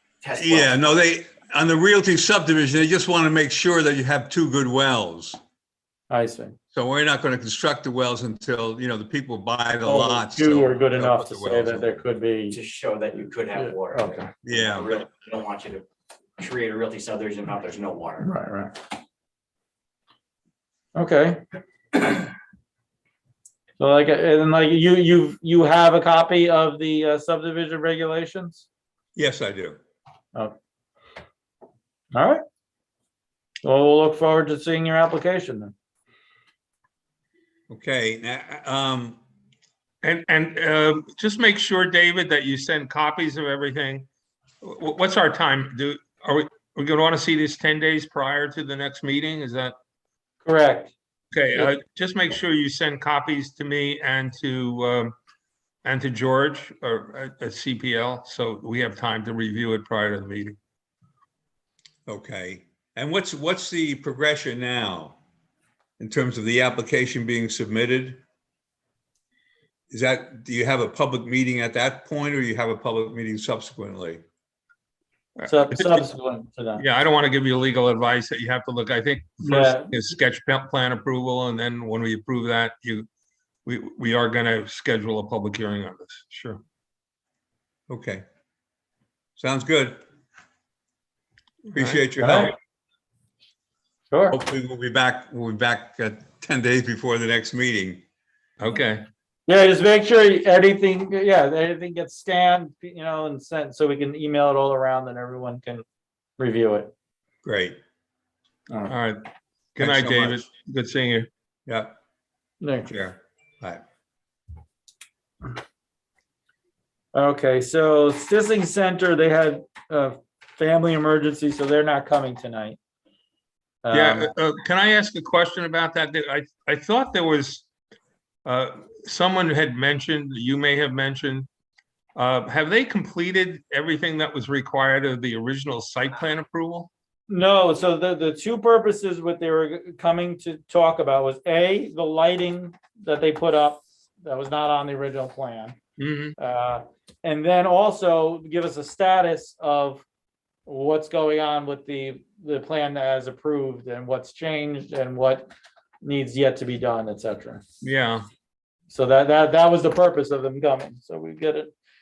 test well. yeah, no, they, on the realty subdivision, they just want to make sure that you have two good wells. I see. So we're not going to construct the wells until, you know, the people buy the Only lots. Oh, Two so are good they'll enough put to the say wells that in. there could be. To show that you could Yeah, have water. Okay, Yeah, A real- I don't want you to create a realty subdivision if there's no water. right, right. Okay. So like, and like you, you, you have a copy of the uh, subdivision regulations? yes, I do. All right. Well, we'll look forward to seeing your application then. Okay, now, um, And, and um, just make sure, David, that you send copies of everything. Wh- wh- What's our time? Do, are we, we're going to want to see this 10 days prior to the next meeting? Is that, Correct. okay, uh, just make sure you send copies to me and to, um, and to George or at at CPL, so we have time to review it prior to the meeting. okay. And what's, what's the progression now? In terms of the application being submitted? Is that, do you have a public meeting at that point or you have a public meeting subsequently? Sub- Subsequent to that. Yeah, I don't want to give you legal advice that you have to look, I think first Yeah. is sketch pa- plan approval, and then when we approve that, you, we, we are going to schedule a public hearing on this, sure. Okay. Sounds good. Appreciate your All right. help. Sure. Hopefully we'll be back, we'll be back uh, 10 days before the next meeting. Okay, Yeah, just make sure anything, yeah, that everything gets scanned, you know, and sent, so we can email it all around and everyone can review it. Great. all right. Good Thanks night, so much. David. Good seeing you. Yeah, Yeah. sure. Bye. Okay, so Sissing Center, they had a family emergency, so they're not coming tonight. Yeah, Um, uh, uh, can I ask a question about that? There- I, I thought there was, uh, someone had mentioned, you may have mentioned, uh, have they completed everything that was required of the original site plan approval? No, so the, the two purposes what they were coming to talk about was A, the lighting that they put up that was not on the original plan. Mm-hmm. Uh, And then also give us a status of what's going on with the, the plan as approved and what's changed and what needs yet to be done, et cetera. Yeah, So that, that, that was the purpose of them coming, so we get it.